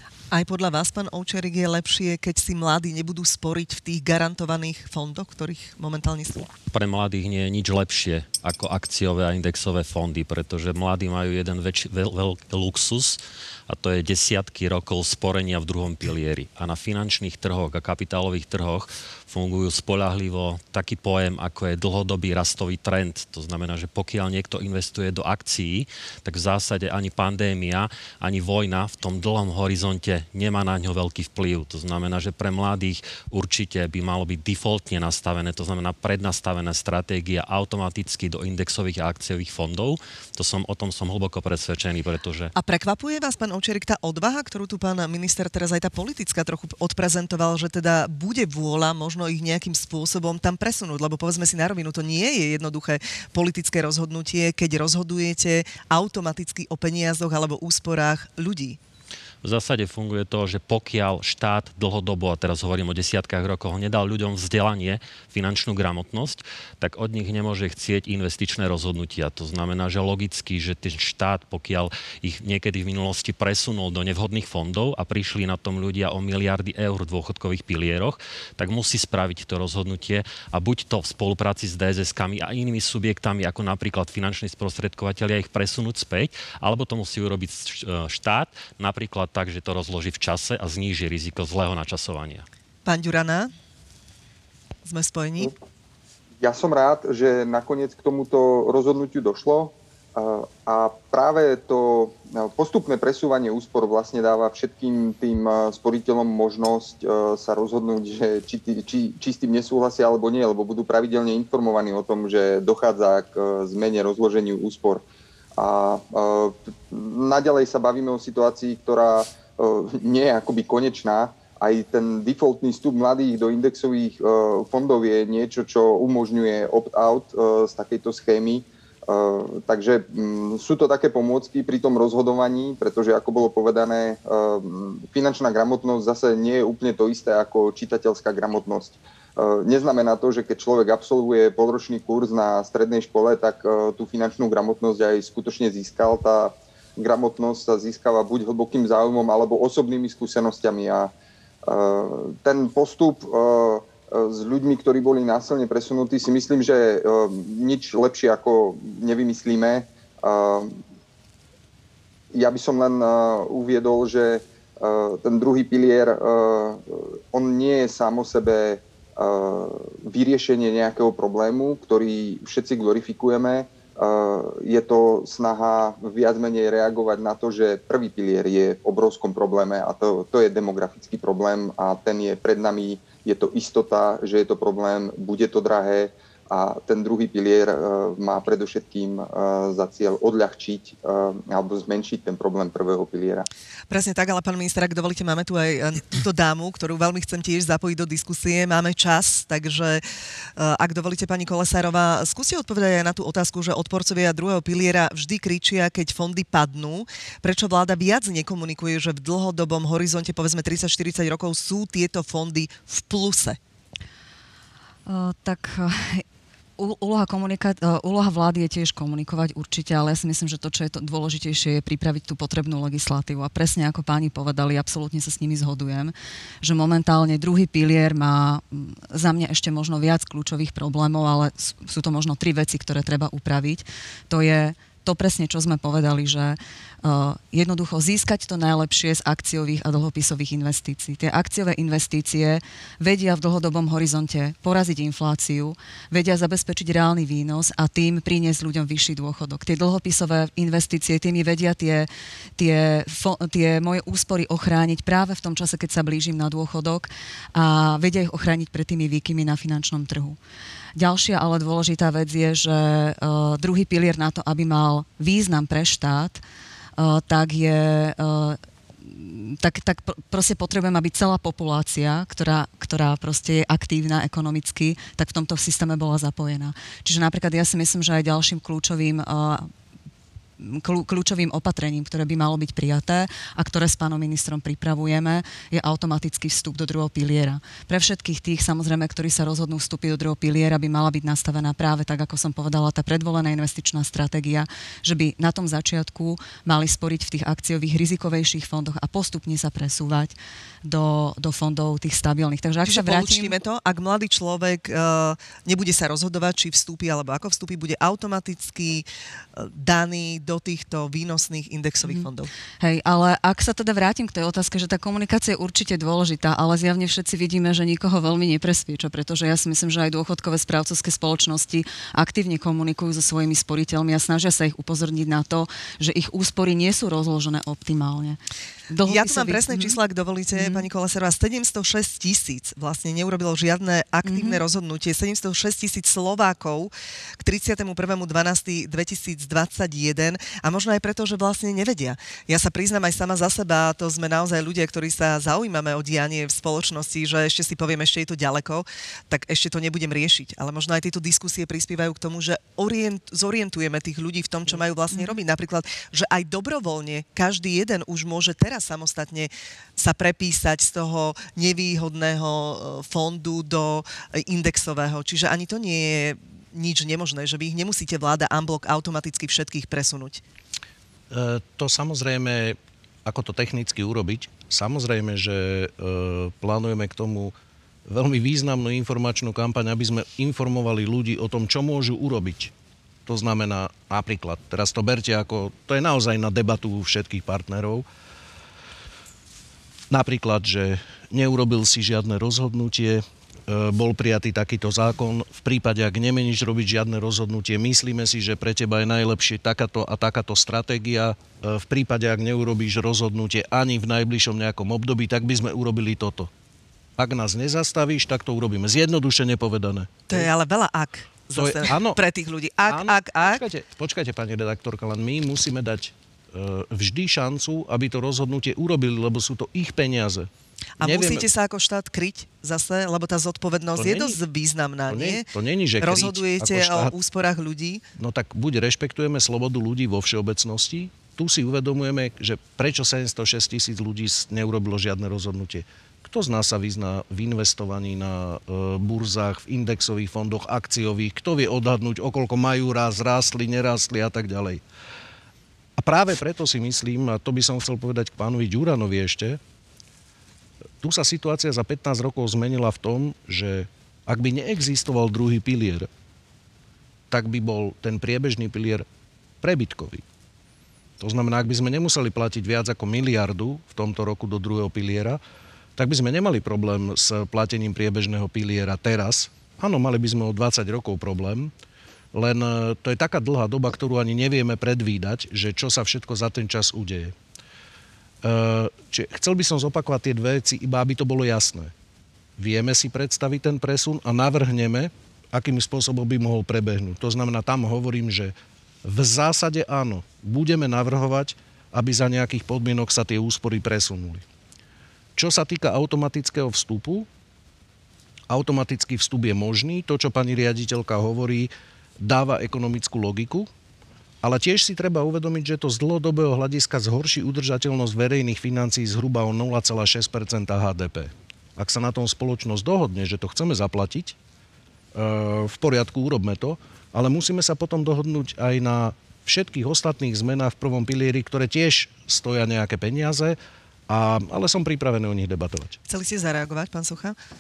Aj podľa vás, pán Ovčarik, je lepšie, keď si mladí nebudú sporiť v tých garantovaných fondoch, ktorých momentálne sú? Pre mladých nie je nič lepšie ako akciové a indexové fondy, pretože mladí majú jeden väč- veľ- veľký luxus a to je desiatky rokov sporenia v druhom pilieri. A na finančných trhoch a kapitálových trhoch fungujú spolahlivo taký pojem, ako je dlhodobý rastový trend. To znamená, že pokiaľ niekto investuje do akcií, tak v zásade ani pandémia, ani vojna v tom dlhom horizonte nemá na ňo veľký vplyv. To znamená, že pre mladých určite by malo byť defaultne nastavené, to znamená prednastavená stratégia automaticky do indexových a akciových fondov. To som, o tom som hlboko presvedčený, pretože... A prekvapuje vás, pán Ovčerik, tá odvaha, ktorú tu pán minister teraz aj tá politická trochu odprezentoval, že teda bude vôľa možno ich nejakým spôsobom tam presunúť, lebo povedzme si na rovinu, to nie je jednoduché politické rozhodnutie, keď rozhodujete automaticky o peniazoch alebo úsporách ľudí v zásade funguje to, že pokiaľ štát dlhodobo, a teraz hovorím o desiatkách rokov, nedal ľuďom vzdelanie, finančnú gramotnosť, tak od nich nemôže chcieť investičné rozhodnutia. To znamená, že logicky, že ten štát, pokiaľ ich niekedy v minulosti presunul do nevhodných fondov a prišli na tom ľudia o miliardy eur v dôchodkových pilieroch, tak musí spraviť to rozhodnutie a buď to v spolupráci s DSS-kami a inými subjektami, ako napríklad finanční sprostredkovateľia, ich presunúť späť, alebo to musí urobiť štát, napríklad tak, že to rozloží v čase a zníži riziko zlého načasovania. Pán Ďurana, sme spojení? Ja som rád, že nakoniec k tomuto rozhodnutiu došlo a práve to postupné presúvanie úspor vlastne dáva všetkým tým sporiteľom možnosť sa rozhodnúť, že či, či, či s tým nesúhlasia alebo nie, lebo budú pravidelne informovaní o tom, že dochádza k zmene rozloženiu úspor. A naďalej sa bavíme o situácii, ktorá nie je akoby konečná. Aj ten defaultný vstup mladých do indexových fondov je niečo, čo umožňuje opt-out z takejto schémy. Takže mm, sú to také pomôcky pri tom rozhodovaní, pretože ako bolo povedané, finančná gramotnosť zase nie je úplne to isté ako čitateľská gramotnosť E, neznamená to, že keď človek absolvuje polročný kurz na strednej škole, tak e, tú finančnú gramotnosť aj skutočne získal. Tá gramotnosť sa získava buď hlbokým záujmom alebo osobnými skúsenosťami. A e, ten postup s ľuďmi, ktorí boli násilne presunutí, si myslím, že nič lepšie ako nevymyslíme. Ja by som len uviedol, že ten druhý pilier, on nie je sám o sebe vyriešenie nejakého problému, ktorý všetci glorifikujeme. Je to snaha viac menej reagovať na to, že prvý pilier je v obrovskom probléme a to, to je demografický problém a ten je pred nami, je to istota, že je to problém, bude to drahé, a ten druhý pilier e, má predovšetkým e, za cieľ odľahčiť e, alebo zmenšiť ten problém prvého piliera. Presne tak, ale pán minister, ak dovolíte, máme tu aj túto dámu, ktorú veľmi chcem tiež zapojiť do diskusie. Máme čas, takže ak dovolíte, pani Kolesárová, skúste odpovedať aj na tú otázku, že odporcovia druhého piliera vždy kričia, keď fondy padnú. Prečo vláda viac nekomunikuje, že v dlhodobom horizonte, povedzme 30-40 rokov, sú tieto fondy v pluse? Uh, tak úloha, komunika- e, úloha vlády je tiež komunikovať určite, ale ja si myslím, že to, čo je to dôležitejšie, je pripraviť tú potrebnú legislatívu. A presne ako páni povedali, absolútne sa s nimi zhodujem, že momentálne druhý pilier má za mňa ešte možno viac kľúčových problémov, ale sú to možno tri veci, ktoré treba upraviť. To je to presne, čo sme povedali, že jednoducho získať to najlepšie z akciových a dlhopisových investícií. Tie akciové investície vedia v dlhodobom horizonte poraziť infláciu, vedia zabezpečiť reálny výnos a tým priniesť ľuďom vyšší dôchodok. Tie dlhopisové investície, tými vedia tie, tie, tie moje úspory ochrániť práve v tom čase, keď sa blížim na dôchodok a vedia ich ochrániť pred tými výkymi na finančnom trhu. Ďalšia ale dôležitá vec je, že uh, druhý pilier na to, aby mal význam pre štát, tak je tak, tak proste potrebujem, aby celá populácia, ktorá, ktorá proste je aktívna ekonomicky, tak v tomto systéme bola zapojená. Čiže napríklad ja si myslím, že aj ďalším kľúčovým uh, kľúčovým opatrením, ktoré by malo byť prijaté a ktoré s pánom ministrom pripravujeme, je automatický vstup do druhého piliera. Pre všetkých tých, samozrejme, ktorí sa rozhodnú vstúpiť do druhého piliera, by mala byť nastavená práve tak, ako som povedala, tá predvolená investičná stratégia, že by na tom začiatku mali sporiť v tých akciových rizikovejších fondoch a postupne sa presúvať do, do fondov tých stabilných. Takže ak Čiže sa vrátim... to, ak mladý človek uh, nebude sa rozhodovať, či vstúpi alebo ako vstúpi, bude automaticky uh, daný do týchto výnosných indexových mm. fondov. Hej, ale ak sa teda vrátim k tej otázke, že tá komunikácia je určite dôležitá, ale zjavne všetci vidíme, že nikoho veľmi nepresvieča, pretože ja si myslím, že aj dôchodkové správcovské spoločnosti aktívne komunikujú so svojimi sporiteľmi a snažia sa ich upozorniť na to, že ich úspory nie sú rozložené optimálne. Ja tu mám presné mm. čísla, ak dovolíte, mm. pani Koleserová. 706 tisíc vlastne neurobilo žiadne aktívne mm. rozhodnutie. 706 tisíc Slovákov k 31.12.2021 a možno aj preto, že vlastne nevedia. Ja sa priznám aj sama za seba, to sme naozaj ľudia, ktorí sa zaujímame o dianie v spoločnosti, že ešte si poviem, ešte je to ďaleko, tak ešte to nebudem riešiť. Ale možno aj tieto diskusie prispievajú k tomu, že orient, zorientujeme tých ľudí v tom, čo majú vlastne robiť. Napríklad, že aj dobrovoľne každý jeden už môže teraz samostatne sa prepísať z toho nevýhodného e, fondu do indexového. Čiže ani to nie je nič nemožné, že vy ich nemusíte vláda unblock automaticky všetkých presunúť. E, to samozrejme, ako to technicky urobiť, samozrejme, že e, plánujeme k tomu veľmi významnú informačnú kampaň, aby sme informovali ľudí o tom, čo môžu urobiť. To znamená napríklad, teraz to berte ako, to je naozaj na debatu všetkých partnerov, napríklad, že neurobil si žiadne rozhodnutie, E, bol prijatý takýto zákon. V prípade, ak nemeníš robiť žiadne rozhodnutie, myslíme si, že pre teba je najlepšie takáto a takáto stratégia. E, v prípade, ak neurobíš rozhodnutie ani v najbližšom nejakom období, tak by sme urobili toto. Ak nás nezastavíš, tak to urobíme. Zjednodušene povedané. To je ale veľa ak. Zase je, áno, pre tých ľudí. Ak, áno, ak, ak. Počkajte, počkajte, pani redaktorka, len my musíme dať vždy šancu, aby to rozhodnutie urobili, lebo sú to ich peniaze. A Neviem, musíte sa ako štát kryť zase, lebo tá zodpovednosť je dosť významná, to nie? To není, že Rozhodujete štát, o úsporách ľudí? No tak buď rešpektujeme slobodu ľudí vo všeobecnosti, tu si uvedomujeme, že prečo 706 tisíc ľudí neurobilo žiadne rozhodnutie. Kto z nás sa vyzná v investovaní na e, burzách, v indexových fondoch, akciových? Kto vie odhadnúť, okolko majú raz, rástli, nerástli a tak ďalej? A práve preto si myslím, a to by som chcel povedať k pánovi Ďuranovi ešte, tu sa situácia za 15 rokov zmenila v tom, že ak by neexistoval druhý pilier, tak by bol ten priebežný pilier prebytkový. To znamená, ak by sme nemuseli platiť viac ako miliardu v tomto roku do druhého piliera, tak by sme nemali problém s platením priebežného piliera teraz. Áno, mali by sme o 20 rokov problém, len e, to je taká dlhá doba, ktorú ani nevieme predvídať, že čo sa všetko za ten čas udeje. Eh, čiže chcel by som zopakovať tie dve veci, iba aby to bolo jasné. Vieme si predstaviť ten presun a navrhneme, akým spôsobom by mohol prebehnúť. To znamená, tam hovorím, že v zásade áno, budeme navrhovať, aby za nejakých podmienok sa tie úspory presunuli. Čo sa týka automatického vstupu, automatický vstup je možný. To, čo pani riaditeľka hovorí, dáva ekonomickú logiku, ale tiež si treba uvedomiť, že to z dlhodobého hľadiska zhorší udržateľnosť verejných financií zhruba o 0,6% HDP. Ak sa na tom spoločnosť dohodne, že to chceme zaplatiť, e, v poriadku, urobme to, ale musíme sa potom dohodnúť aj na všetkých ostatných zmenách v prvom pilieri, ktoré tiež stoja nejaké peniaze a, ale som pripravený o nich debatovať. Chceli ste zareagovať, pán Sucha?